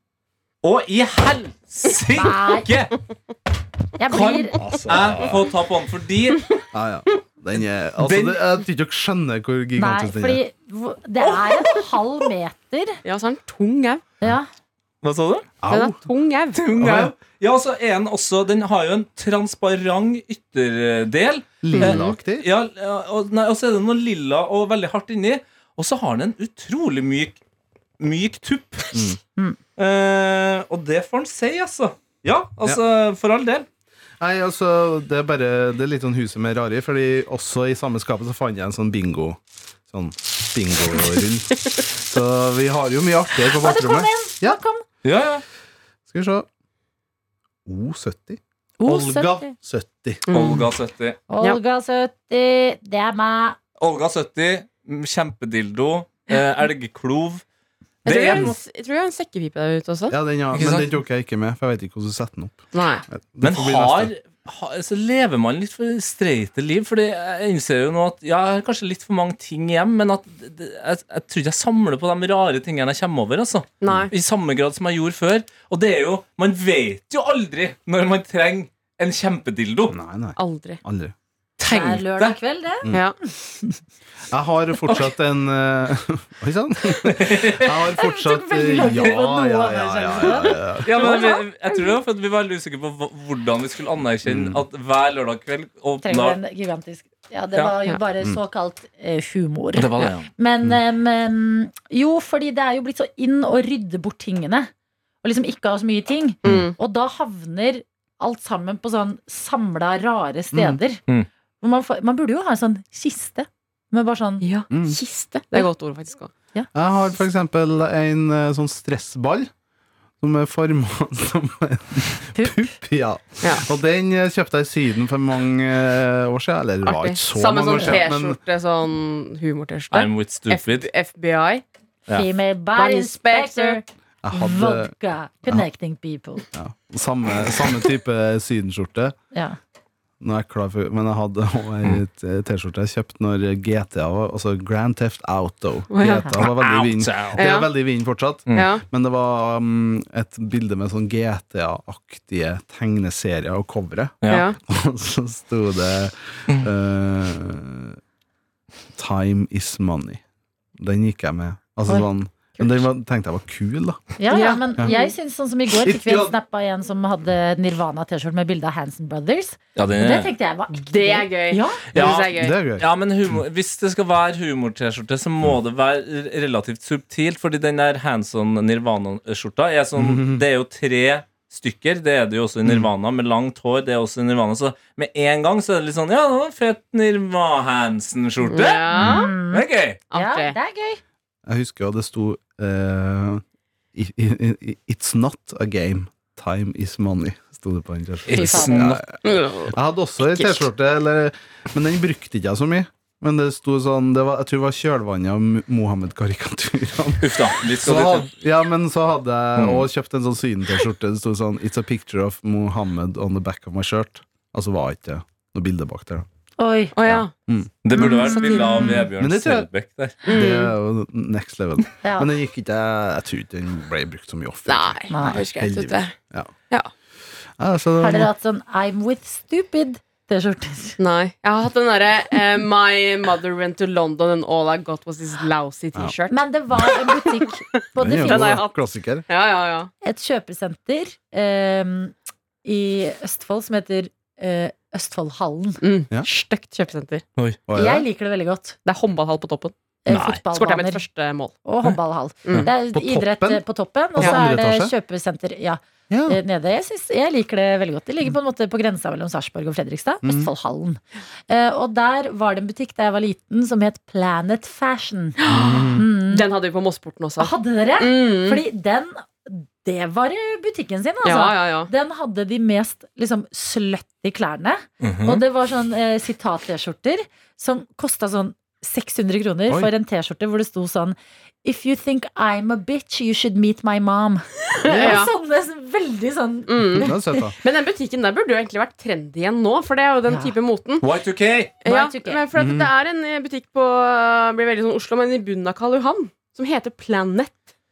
Og i helsike! Jeg Kan blir Altså, jeg få ta på den, fordi ja, ja. Den er, altså, Den- det, jeg tror ikke dere skjønner hvor Nei, gigantisk den fordi er. hvor- det er en halv meter. Ja, så er den tung au. Ja. Hva sa du? Den Au! er tung au. Tung ja. au. Ja, så er den også Den har jo en transparent ytterdel. Lillaaktig. Ja, og, nei, og så er det noe lilla og veldig hardt inni. Og så har den en utrolig myk Myk tupp. Mm. Eh, og det får han si, altså. Ja, altså, for all del. Nei, altså, det er bare Det er litt sånn huset med rare Fordi også i samme skapet så fant jeg en sånn bingo Sånn bingo-rull. så vi har jo mye artigere på bakrommet. en! Ja. Kom Ja, ja. Skal vi se. O70. Olga 70. 70. Mm. Olga 70. Olga 70. Det er meg. Olga 70, mm, kjempedildo, eh, elgklov. Jeg tror jeg, er har en- jeg tror jeg har en sekkepipe der ute også. Ja, den, ja. Ikke Men sant? den tok jeg ikke med, for jeg vet ikke hvordan du setter den opp. Nei. Det Men får bli har, neste. har så lever man litt for streite liv? Fordi jeg innser jo nå at ja, jeg har kanskje litt for mange ting hjem, men at det- det- jeg, jeg tror ikke jeg samler på de rare tingene jeg kommer over. altså Nei. I samme grad som jeg gjorde før. Og det er jo Man vet jo aldri når man trenger en kjempedildo. Nei, nei. Aldri. Aldri. Det er lørdag kveld, det. Ja. Jeg har fortsatt en eh, Oi sann. Jeg har fortsatt tid Ja, ja, ja, ja, ja, ja. Ja, men jeg tror det var for at vi var veldig usikre på hvordan vi skulle anerkjenne Mm. at hver lørdag kveld åpna en gigantisk Ja, det Ja. var jo Ja. bare Mm. såkalt eh, humor. Det var det, ja. Men jo, fordi det er jo blitt så inn å rydde bort tingene. Og liksom ikke ha så mye ting. Mm. Og da havner alt sammen på sånn samla, rare steder. Mm. Hvor Man, får, man burde jo ha en sånn kiste. Med bare sånn ja. Mm. Kiste. Det er et godt ord, faktisk. også. Jeg har for eksempel en eh, sånn stressball som er forma som en pupp. Ja. Ja. Og den eh, kjøpte jeg i Syden for mange eh, år siden. Eller det var Artig. ikke så Samme mange sånn år siden. Samme sånn T-skjorte, sånn humor-T-skjorte. I'm with stupid. F- FBI. Ja. Female Body inspector, hadde vodka, connecting people. ja, samme, samme type sydenskjorte. Ja. Nå er jeg klar for Men jeg hadde også ei t- T-skjorte jeg kjøpte når GTA var Altså Grand Theft Auto. GTA var veldig i Det er veldig i fortsatt. Mm. Men det var um, et bilde med sånn GTA-aktige tegneserier og covere. Og så sto det uh, Time is money. Den gikk jeg med. Altså sånn Men den var, tenkte jeg var kul, da. Ja, ja, Ja. men jeg synes sånn som i går fikk vi en snap av en som hadde Nirvana-T-skjorte med bilde av Hanson Brothers. Ja, det, det tenkte jeg var ekte Det er gøy. Ja, Ja, det, er gøy. Det er gøy. Ja, men humor, Hvis det skal være humor-T-skjorte, så må det være relativt subtilt. Fordi den der Hanson Nirvana-skjorta er sånn Det er jo tre stykker. Det er det jo også i Nirvana, med langt hår. Det er også i Nirvana Så med en gang så er det litt sånn Ja, det var en fet Nirvana-Hansen-skjorte. Ja. Mm. Det er gøy. ja, det er gøy. Jeg husker det sto eh, i- It's not a game. Time is money. Sto det på den not Jeg hadde også en T-skjorte, men den brukte ikke jeg så mye. Men det sto sånn det var, Jeg tror det var kjølvannet av Mohammed-karikaturene. Uff da. Vi Så skal dit. had, ja, men så hadde jeg òg også kjøpt en sånn Syden-T-skjorte. Det sto sånn It's a picture of Mohammed on the back of my shirt. Altså var ikke noe bilde bak der. Oi. Oh, ja. Det burde vært bilde av Vebjørn det Selbekk der. Mm. Det er jo next level. Ja. Men den gikk ikke Jeg tror ikke den ble brukt så mye ofte. Nei, det høres greit ut, det. Ja, så, Har dere hatt sånn I'm with stupid? T-skjorter. Nei. Jeg har hatt den derre uh, My mother went to London and all I got was this lousy T-shirt. Men det var en butikk på Det er klassiker. Ja, ja, ja. et kjøpesenter um, i Østfold som heter eh, Østfoldhallen. Mm. Ja. Stygt kjøpesenter. Oi. er Jeg liker det veldig godt. Det er håndballhall på toppen. Eh, Nei. Skårte jeg mitt første mål. og håndballhall. Mm. Det er På idrett toppen? eh, på toppen, og så er det kjøpesenter ja, Ja. nede. Jeg, synes, jeg liker det veldig godt. Det ligger på en måte på grensa mellom Sarpsborg og Fredrikstad. Mm. Østfoldhallen. Uh, og der var det en butikk da jeg var liten som het Planet Fashion. Mm. Den hadde vi på Mossporten også. Hadde dere? Mm. Fordi den Det var butikken sin, altså. Ja, ja, ja. Den hadde de mest liksom slutty klærne. Mhm. Og det var sånn eh, sitat-T-skjorter som kosta sånn 600 kroner Oi. for en T-skjorte hvor det sto sånn If you think I'm a bitch, you should meet my mom. Ja. Sånne sånn, veldig sånn Mm. Men den butikken der burde jo egentlig vært trendy igjen nå, for det er jo den Ja. type moten. Y2K! Ja, Y2K. for at Mhm. Det er en eh, butikk på blir veldig sånn Oslo, men i bunnen av Karl Johan, som heter Planet,